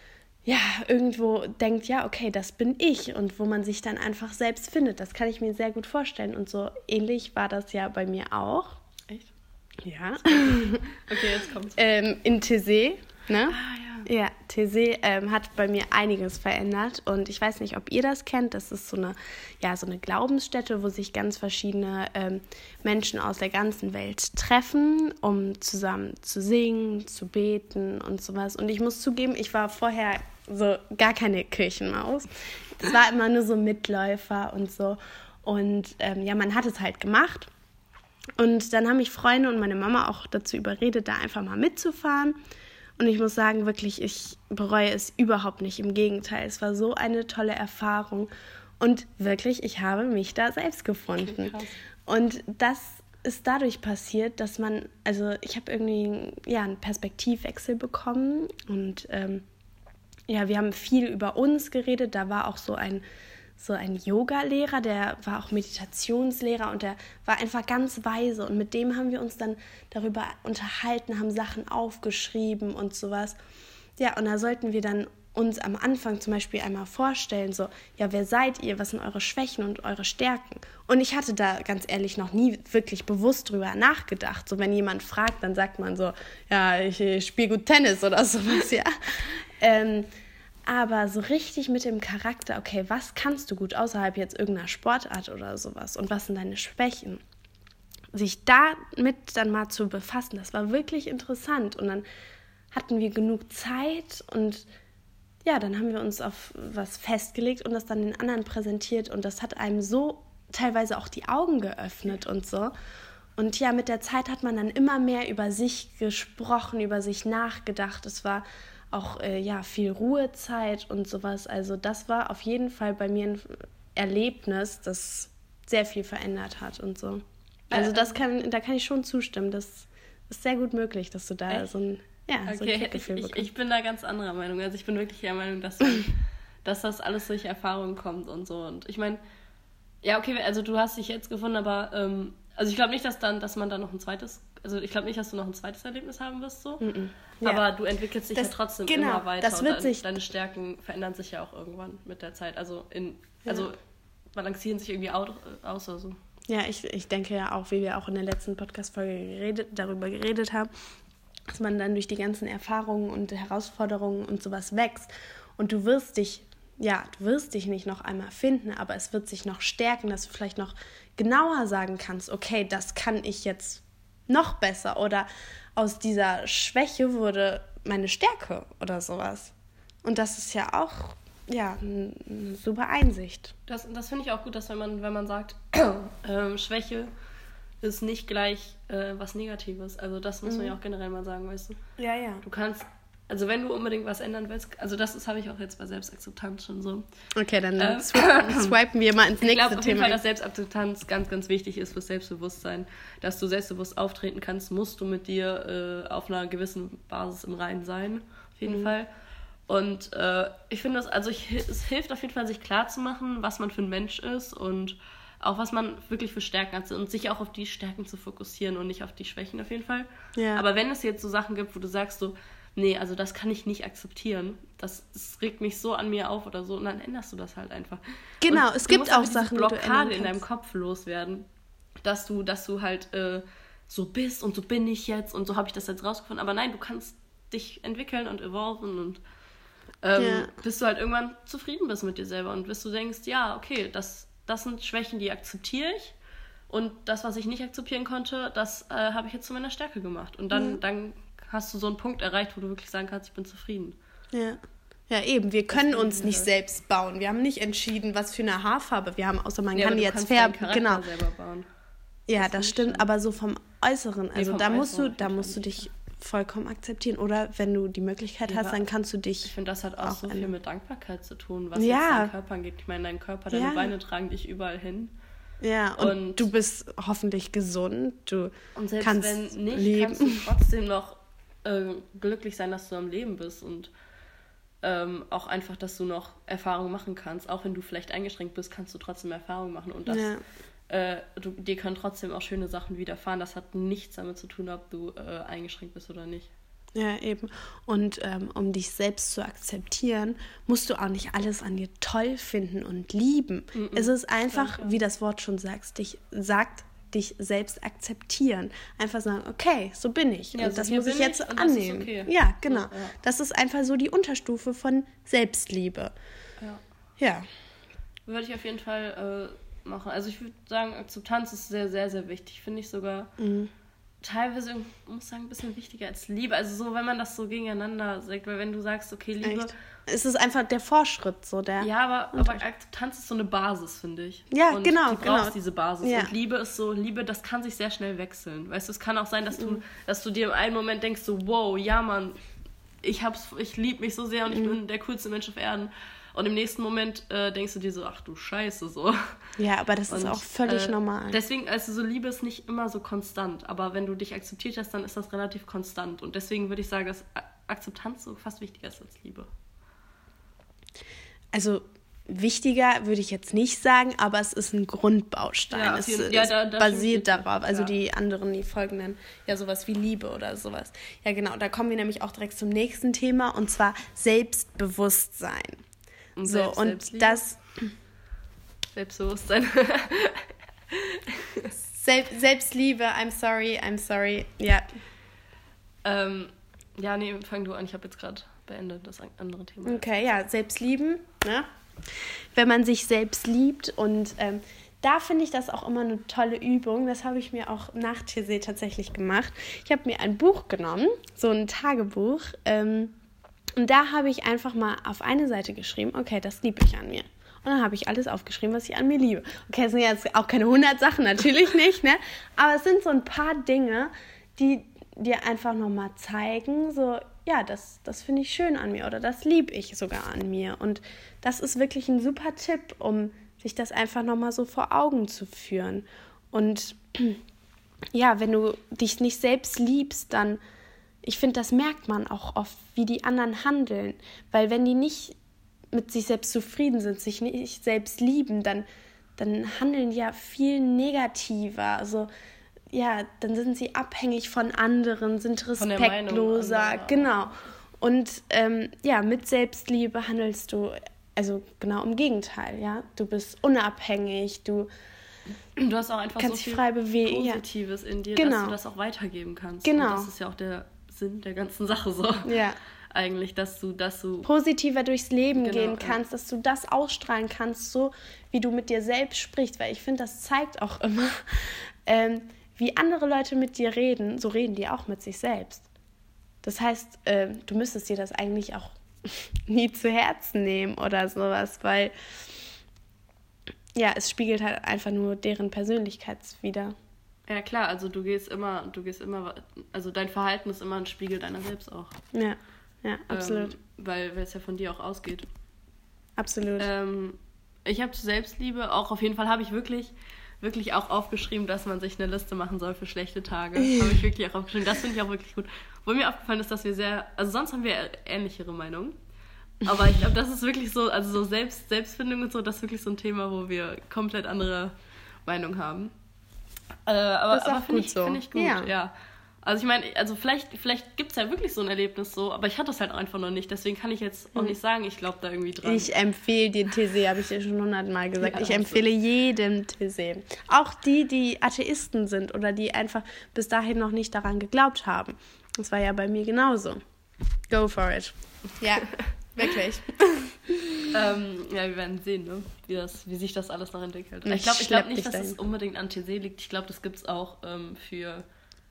ja, irgendwo denkt, ja, okay, das bin ich und wo man sich dann einfach selbst findet. Das kann ich mir sehr gut vorstellen. Und so ähnlich war das ja bei mir auch. Echt? Ja. Okay, jetzt kommt's. ähm, in Tese, ne? Ah, ja. Ja, Tese ähm, hat bei mir einiges verändert und ich weiß nicht, ob ihr das kennt. Das ist so eine, ja, so eine Glaubensstätte, wo sich ganz verschiedene ähm, Menschen aus der ganzen Welt treffen, um zusammen zu singen, zu beten und sowas. Und ich muss zugeben, ich war vorher so gar keine Kirchenmaus. Es war immer nur so Mitläufer und so. Und ähm, ja, man hat es halt gemacht. Und dann haben mich Freunde und meine Mama auch dazu überredet, da einfach mal mitzufahren. Und ich muss sagen, wirklich, ich bereue es überhaupt nicht. Im Gegenteil, es war so eine tolle Erfahrung. Und wirklich, ich habe mich da selbst gefunden. Und das ist dadurch passiert, dass man, also ich habe irgendwie ja, einen Perspektivwechsel bekommen und ähm, ja, wir haben viel über uns geredet. Da war auch so ein, so ein Yoga-Lehrer, der war auch Meditationslehrer und der war einfach ganz weise. Und mit dem haben wir uns dann darüber unterhalten, haben Sachen aufgeschrieben und sowas. Ja, und da sollten wir dann uns am Anfang zum Beispiel einmal vorstellen, so, ja, wer seid ihr, was sind eure Schwächen und eure Stärken? Und ich hatte da ganz ehrlich noch nie wirklich bewusst drüber nachgedacht. So, wenn jemand fragt, dann sagt man so, ja, ich, ich spiele gut Tennis oder sowas, ja. Ähm, aber so richtig mit dem Charakter, okay, was kannst du gut außerhalb jetzt irgendeiner Sportart oder sowas und was sind deine Schwächen? Sich damit dann mal zu befassen, das war wirklich interessant. Und dann hatten wir genug Zeit und ja, dann haben wir uns auf was festgelegt und das dann den anderen präsentiert und das hat einem so teilweise auch die Augen geöffnet und so. Und ja, mit der Zeit hat man dann immer mehr über sich gesprochen, über sich nachgedacht. Es war auch äh, ja, viel Ruhezeit und sowas. Also das war auf jeden Fall bei mir ein Erlebnis, das sehr viel verändert hat und so. Also das kann, da kann ich schon zustimmen. Das ist sehr gut möglich, dass du da Echt? so ein, ja, okay. so ein Gefühl ich, ich, ich bin da ganz anderer Meinung. Also ich bin wirklich der Meinung, dass man, dass das alles durch Erfahrungen kommt und so. Und ich meine, ja, okay, also du hast dich jetzt gefunden, aber ähm, also ich glaube nicht, dass dann, dass man dann noch ein zweites, also ich glaube nicht, dass du noch ein zweites Erlebnis haben wirst so. Mm -mm. Ja. Aber du entwickelst dich das, ja trotzdem genau, immer weiter. Das wird und sich deine Stärken verändern sich ja auch irgendwann mit der Zeit. Also in, ja. also balancieren sich irgendwie aus, aus oder so. Ja, ich, ich denke ja auch, wie wir auch in der letzten Podcast-Folge geredet, darüber geredet haben, dass man dann durch die ganzen Erfahrungen und Herausforderungen und sowas wächst. Und du wirst dich, ja, du wirst dich nicht noch einmal finden, aber es wird sich noch stärken, dass du vielleicht noch genauer sagen kannst, okay, das kann ich jetzt noch besser oder aus dieser Schwäche wurde meine Stärke oder sowas. Und das ist ja auch ja, eine super Einsicht. Das, das finde ich auch gut, dass wenn man, wenn man sagt, ähm, Schwäche ist nicht gleich äh, was Negatives. Also das muss mhm. man ja auch generell mal sagen, weißt du? Ja, ja. Du kannst, also wenn du unbedingt was ändern willst, also das habe ich auch jetzt bei Selbstakzeptanz schon so. Okay, dann äh, swipen wir mal ins nächste ich glaub, Thema. auf jeden Fall, dass Selbstakzeptanz ganz, ganz wichtig ist fürs Selbstbewusstsein. Dass du selbstbewusst auftreten kannst, musst du mit dir äh, auf einer gewissen Basis im Reinen sein. Auf jeden mhm. Fall. Und äh, ich finde das, also ich, es hilft auf jeden Fall, sich klarzumachen, was man für ein Mensch ist und auch was man wirklich für Stärken hat und sich auch auf die Stärken zu fokussieren und nicht auf die Schwächen auf jeden Fall. Ja. Aber wenn es jetzt so Sachen gibt, wo du sagst so, nee, also das kann ich nicht akzeptieren, das, das regt mich so an mir auf oder so, und dann änderst du das halt einfach. Genau, und es gibt auch Sachen, Blockade in deinem Kopf loswerden, dass du, dass du halt äh, so bist und so bin ich jetzt und so habe ich das jetzt rausgefunden. Aber nein, du kannst dich entwickeln und evolven und ähm, ja. bis du halt irgendwann zufrieden bist mit dir selber und bis du denkst, ja, okay, das, das sind Schwächen, die akzeptiere ich. Und das, was ich nicht akzeptieren konnte, das äh, habe ich jetzt zu meiner Stärke gemacht. Und dann, mhm. dann hast du so einen Punkt erreicht, wo du wirklich sagen kannst, ich bin zufrieden. Ja. Ja, eben. Wir können uns nicht halt. selbst bauen. Wir haben nicht entschieden, was für eine Haarfarbe wir haben, außer man ja, kann die jetzt färben. Genau. Selber bauen. Ja, das, das stimmt. Schön. Aber so vom Äußeren, also nee, da musst du, da musst du dich vollkommen akzeptieren. Oder wenn du die Möglichkeit ja, hast, dann kannst du dich. Ich finde, das hat auch, auch so viel mit Dankbarkeit zu tun, was ja. deinen Körper angeht. Ich meine, dein Körper, deine ja. Beine tragen dich überall hin. Ja, und, und, du bist hoffentlich gesund. Du und selbst kannst wenn nicht, leben. kannst du trotzdem noch äh, glücklich sein, dass du am Leben bist und ähm, auch einfach, dass du noch Erfahrungen machen kannst. Auch wenn du vielleicht eingeschränkt bist, kannst du trotzdem Erfahrungen machen und das ja äh, du, dir können trotzdem auch schöne Sachen widerfahren. Das hat nichts damit zu tun, ob du äh, eingeschränkt bist oder nicht. Ja, eben. Und ähm, um dich selbst zu akzeptieren, musst du auch nicht alles an dir toll finden und lieben. Mm -mm. Es ist einfach, ja, wie das Wort schon sagt, dich, sagt, dich selbst akzeptieren. Einfach sagen, okay, so bin ich. Ja, und so das muss ich jetzt ich annehmen. Okay. Ja, genau. Ja. Das ist einfach so die Unterstufe von Selbstliebe. Ja. Ja. Würde ich auf jeden Fall äh, machen. Also ich würde sagen, Akzeptanz ist sehr, sehr, sehr wichtig. Finde ich sogar mhm. teilweise, muss sagen, ein bisschen wichtiger als Liebe. Also so, wenn man das so gegeneinander sagt, weil wenn du sagst, okay, Liebe... Echt? Es ist einfach der Fortschritt, so der... Ja, aber, aber Akzeptanz ist so eine Basis, finde ich. Ja, und genau, du brauchst genau. diese Basis. Ja. Und Liebe ist so, Liebe, das kann sich sehr schnell wechseln. Weißt du, es kann auch sein, dass du, mhm. dass du dir im einen Moment denkst, so, wow, ja, Mann, ich, ich liebe mich so sehr und ich mhm. bin der coolste Mensch auf Erden. Und im nächsten Moment äh, denkst du dir so, ach du Scheiße, so. Ja, aber das und, ist auch völlig äh, normal. Deswegen, also so Liebe ist nicht immer so konstant. Aber wenn du dich akzeptiert hast, dann ist das relativ konstant. Und deswegen würde ich sagen, dass Akzeptanz so fast wichtiger ist als Liebe. Also wichtiger würde ich jetzt nicht sagen, aber es ist ein Grundbaustein. Ja, es, ja, es da, da basiert darauf. Also ja. die anderen, die folgenden, ja sowas wie Liebe oder sowas. Ja genau, da kommen wir nämlich auch direkt zum nächsten Thema und zwar Selbstbewusstsein. Und so, und Selbstliebe? das. Selbstbewusstsein. Sel Selbstliebe, I'm sorry, I'm sorry. Ja. Ähm, ja, nee, fang du an. Ich habe jetzt gerade beendet das andere Thema. Okay, ja, Selbstlieben, ne? Wenn man sich selbst liebt und ähm, da finde ich das auch immer eine tolle Übung. Das habe ich mir auch nach TC tatsächlich gemacht. Ich habe mir ein Buch genommen, so ein Tagebuch. Ähm, und da habe ich einfach mal auf eine Seite geschrieben, okay, das liebe ich an mir. Und dann habe ich alles aufgeschrieben, was ich an mir liebe. Okay, es sind jetzt auch keine 100 Sachen, natürlich nicht, ne? Aber es sind so ein paar Dinge, die dir einfach nochmal zeigen, so, ja, das, das finde ich schön an mir oder das liebe ich sogar an mir. Und das ist wirklich ein super Tipp, um sich das einfach nochmal so vor Augen zu führen. Und ja, wenn du dich nicht selbst liebst, dann ich finde, das merkt man auch oft, wie die anderen handeln. Weil wenn die nicht mit sich selbst zufrieden sind, sich nicht selbst lieben, dann, dann handeln die ja viel negativer. Also ja, dann sind sie abhängig von anderen, sind respektloser. Genau. Und ähm, ja, mit Selbstliebe handelst du, also genau im Gegenteil, ja. Du bist unabhängig, du, du hast auch einfach kannst so viel frei bewegen, Positives ja. in dir, genau. dass du das auch weitergeben kannst. Genau. Und das ist ja auch der Sinn der ganzen Sache so. Ja. Eigentlich, dass du, dass du positiver durchs Leben genau, gehen kannst, ja. dass du das ausstrahlen kannst, so wie du mit dir selbst sprichst, weil ich finde, das zeigt auch immer, ähm, wie andere Leute mit dir reden, so reden die auch mit sich selbst. Das heißt, äh, du müsstest dir das eigentlich auch nie zu Herzen nehmen oder sowas, weil ja, es spiegelt halt einfach nur deren Persönlichkeitswider. Ja klar, also du gehst immer, du gehst immer, also dein Verhalten ist immer ein Spiegel deiner selbst auch. Ja, ja, absolut. Ähm, weil es ja von dir auch ausgeht. Absolut. Ähm, ich habe Selbstliebe auch auf jeden Fall habe ich wirklich wirklich auch aufgeschrieben, dass man sich eine Liste machen soll für schlechte Tage. Habe ich wirklich auch aufgeschrieben. Das finde ich auch wirklich gut. Wo mir aufgefallen ist, dass wir sehr, also sonst haben wir ähnlichere Meinungen. Aber ich glaube, das ist wirklich so, also so Selbst, Selbstfindung und so, das ist wirklich so ein Thema, wo wir komplett andere Meinungen haben. Äh, aber aber finde ich, so. find ich gut, ja. ja. Also ich meine, also vielleicht, vielleicht gibt es ja wirklich so ein Erlebnis so, aber ich hatte es halt einfach noch nicht. Deswegen kann ich jetzt auch hm. nicht sagen, ich glaube da irgendwie dran. Ich empfehle dir TC, habe ich dir schon hundertmal gesagt. Ja, ich empfehle so. jedem TC. Auch die, die Atheisten sind oder die einfach bis dahin noch nicht daran geglaubt haben. Das war ja bei mir genauso. Go for it. Ja, wirklich. ähm, ja, wir werden sehen, ne? wie, das, wie sich das alles noch entwickelt. Ich glaube ich glaub nicht, dass es unbedingt an TC liegt. Ich glaube, das gibt es auch ähm, für